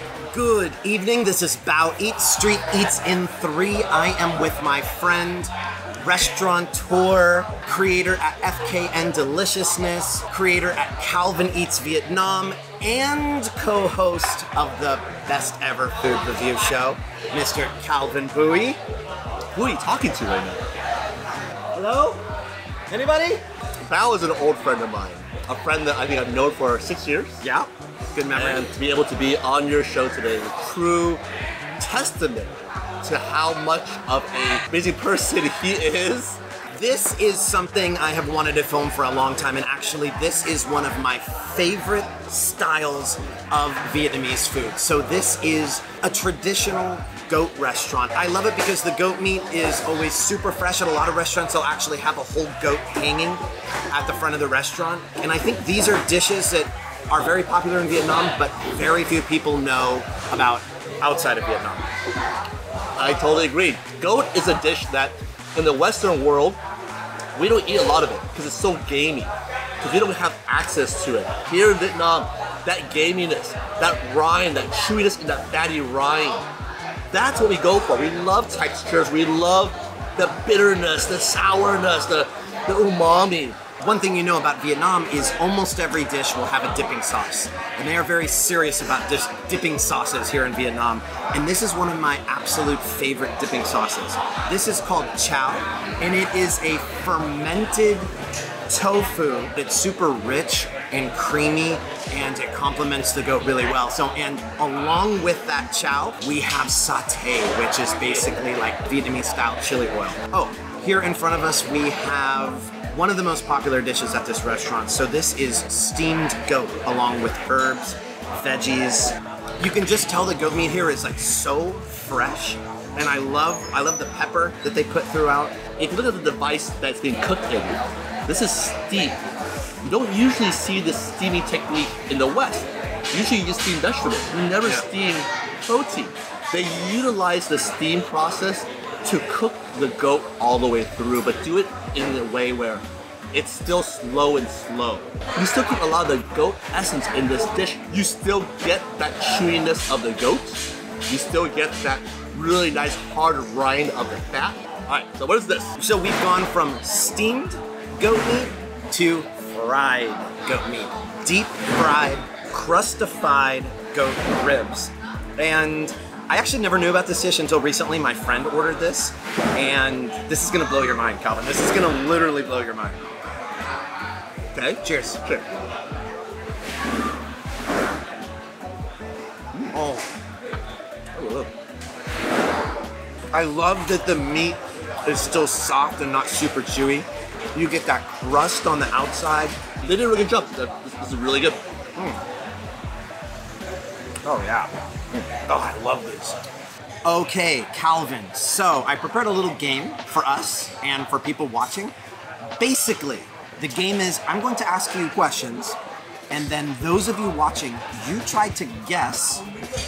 Good evening. This is Bao Eat Street Eats in Three. I am with my friend, restaurateur, creator at FKN Deliciousness, creator at Calvin Eats Vietnam, and co-host of the best ever food review show, Mr. Calvin Bui. who are you talking to right now? Hello? Anybody? Bao is an old friend of mine. A friend that I think I've known for six years. Yeah. Good memory. And to be able to be on your show today is a true testament to how much of a busy person he is. This is something I have wanted to film for a long time, and actually, this is one of my favorite styles of Vietnamese food. So, this is a traditional goat restaurant. I love it because the goat meat is always super fresh. At a lot of restaurants, they'll actually have a whole goat hanging at the front of the restaurant. And I think these are dishes that are very popular in Vietnam, but very few people know about outside of Vietnam. I totally agree. Goat is a dish that in the Western world, we don't eat a lot of it because it's so gamey. Because we don't have access to it. Here in Vietnam, that gaminess, that rind, that chewiness and that fatty rind, that's what we go for. We love textures. We love the bitterness, the sourness, the, the umami. One thing you know about Vietnam is almost every dish will have a dipping sauce. And they are very serious about dis- dipping sauces here in Vietnam. And this is one of my absolute favorite dipping sauces. This is called chao, and it is a fermented tofu that's super rich and creamy and it complements the goat really well. So, and along with that chao, we have satay, which is basically like Vietnamese style chili oil. Oh, here in front of us, we have one of the most popular dishes at this restaurant. So this is steamed goat along with herbs, veggies. You can just tell the goat meat here is like so fresh. And I love I love the pepper that they put throughout. If you look at the device that's being cooked in, this is steam. You don't usually see this steaming technique in the West. Usually you just steam vegetables. You never Yeah. steam protein. They utilize the steam process to cook the goat all the way through, but do it in a way where it's still slow and slow. You still keep a lot of the goat essence in this dish. You still get that chewiness of the goat. You still get that really nice hard rind of the fat. All right, so what is this? So we've gone from steamed goat meat to fried goat meat. Deep fried, crustified goat ribs. And I actually never knew about this dish until recently. My friend ordered this, and this is gonna blow your mind, Calvin. This is gonna literally blow your mind. Okay, Cheers. sure. Mm, oh, Ooh, I love that the meat is still soft and not super chewy. You get that crust on the outside. They did a really good job. This is really good. Mm. Oh yeah. Mm. Oh, I love this. Okay, Calvin. So I prepared a little game for us and for people watching. Basically, the game is I'm going to ask you questions, and then those of you watching, you try to guess